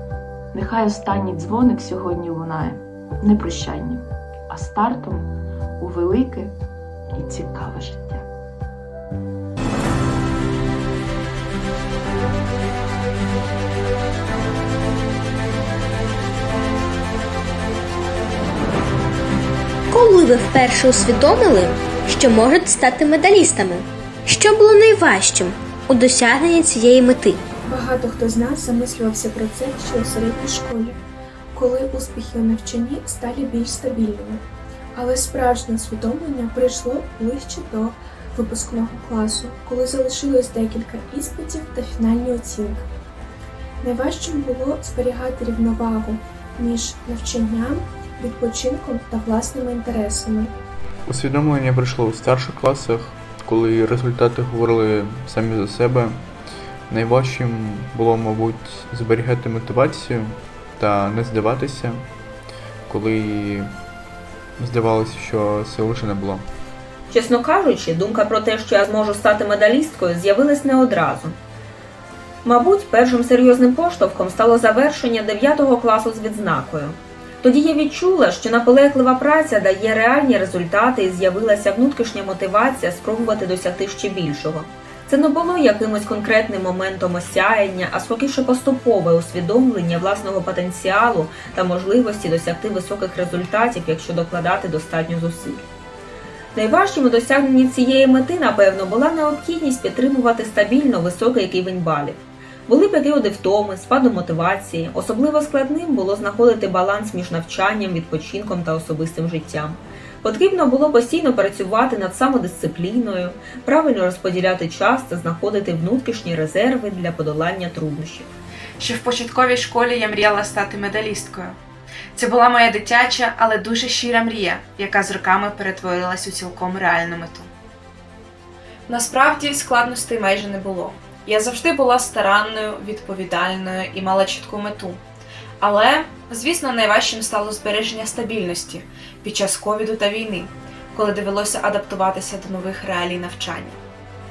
Нехай останній дзвоник сьогодні лунає не прощанням, а стартом у велике і цікаве життя. Коли ви вперше усвідомили, що можете стати медалістами? Що було найважчим у досягненні цієї мети? Багато хто з нас замислювався про це ще у середній школі, коли успіхи у навчанні стали більш стабільними. Але справжнє усвідомлення прийшло ближче до випускного класу, коли залишилось декілька іспитів та фінальні оцінки. Найважчим було зберігати рівновагу між навчанням, відпочинком та власними інтересами. Усвідомлення прийшло у старших класах, коли результати говорили самі за себе. Найважчим було, мабуть, зберігати мотивацію та не здаватися, коли здавалося, що сил вже не було. Чесно кажучи, думка про те, що я зможу стати медалісткою, з'явилась не одразу. Мабуть, першим серйозним поштовхом стало завершення 9 класу з відзнакою. Тоді я відчула, що наполеглива праця дає реальні результати і з'явилася внутрішня мотивація спробувати досягти ще більшого. Це не було якимось конкретним моментом осяяння, а скоріше поступове усвідомлення власного потенціалу та можливості досягти високих результатів, якщо докладати достатньо зусиль. Найважчим у досягненні цієї мети, напевно, була необхідність підтримувати стабільно високий рівень балів. Були періоди втоми, спаду мотивації. Особливо складним було знаходити баланс між навчанням, відпочинком та особистим життям. Потрібно було постійно працювати над самодисципліною, правильно розподіляти час та знаходити внутрішні резерви для подолання труднощів. Ще в початковій школі я мріяла стати медалісткою. Це була моя дитяча, але дуже щира мрія, яка з роками перетворилась у цілком реальну мету. Насправді складностей майже не було. Я завжди була старанною, відповідальною і мала чітку мету. Але, звісно, найважчим стало збереження стабільності під час ковіду та війни, коли довелося адаптуватися до нових реалій навчання.